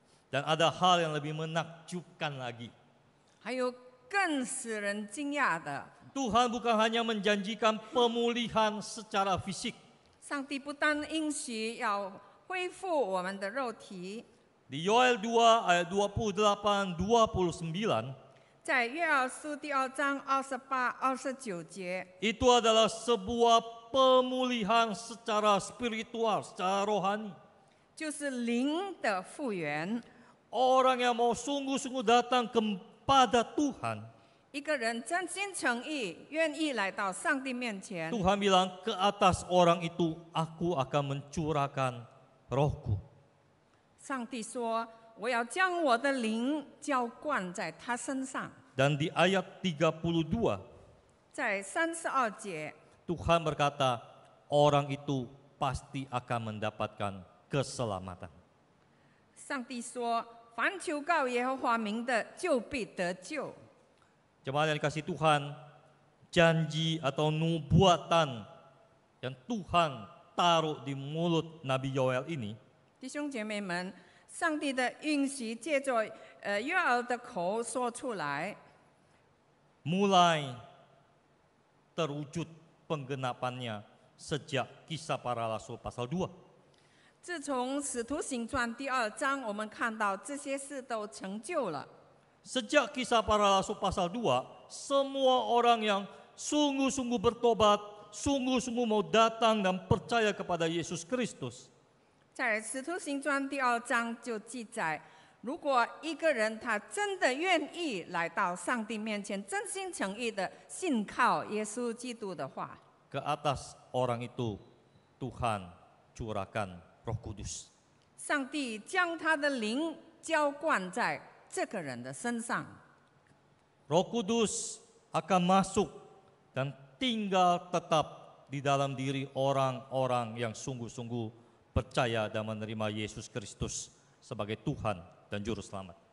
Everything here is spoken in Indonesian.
Dan ada hal yang lebih menakjubkan lagi. 还有更使人惊讶的。Tuhan bukan hanya menjanjikan pemulihan secara fisik。上帝不但应许要恢复我们的肉体。di Yoel 2 ayat 28 29在约珥书第二章二十八、二十九节。Itu adalah sebuah pemulihan secara spiritual, secara rohani. Orang yang mau sungguh-sungguh datang kepada Tuhan. Tuhan bilang ke atas orang itu, aku akan mencurahkan rohku. Dan di ayat 32 Tuhan berkata, orang itu pasti akan mendapatkan keselamatan. 上帝说：“凡求告耶和华名的，就必得救。” Jemaat yang dikasih Tuhan, janji atau nubuatan yang Tuhan taruh di mulut Nabi Yoel ini 弟兄姐妹们，上帝的应许借着呃约尔的口说出来。Mulai terwujud penggenapannya sejak kisah para rasul pasal 2. 自从《使徒行传》第二章，我们看到这些事都成就了。Sejak kisah para rasul pasal 2, semua orang yang sungguh-sungguh bertobat, sungguh-sungguh mau datang dan percaya kepada Yesus Kristus. 在《使徒行传》第二章就记载，如果一个人他真的愿意来到上帝面前，真心诚意的信靠耶稣基督的话，ke atas orang itu Tuhan curahkan Roh Kudus. 上帝将他的灵浇灌在这个人的身上，Roh Kudus akan masuk dan tinggal tetap di dalam diri orang-orang yang sungguh-sungguh percaya dan menerima Yesus Kristus sebagai Tuhan dan Juru Selamat.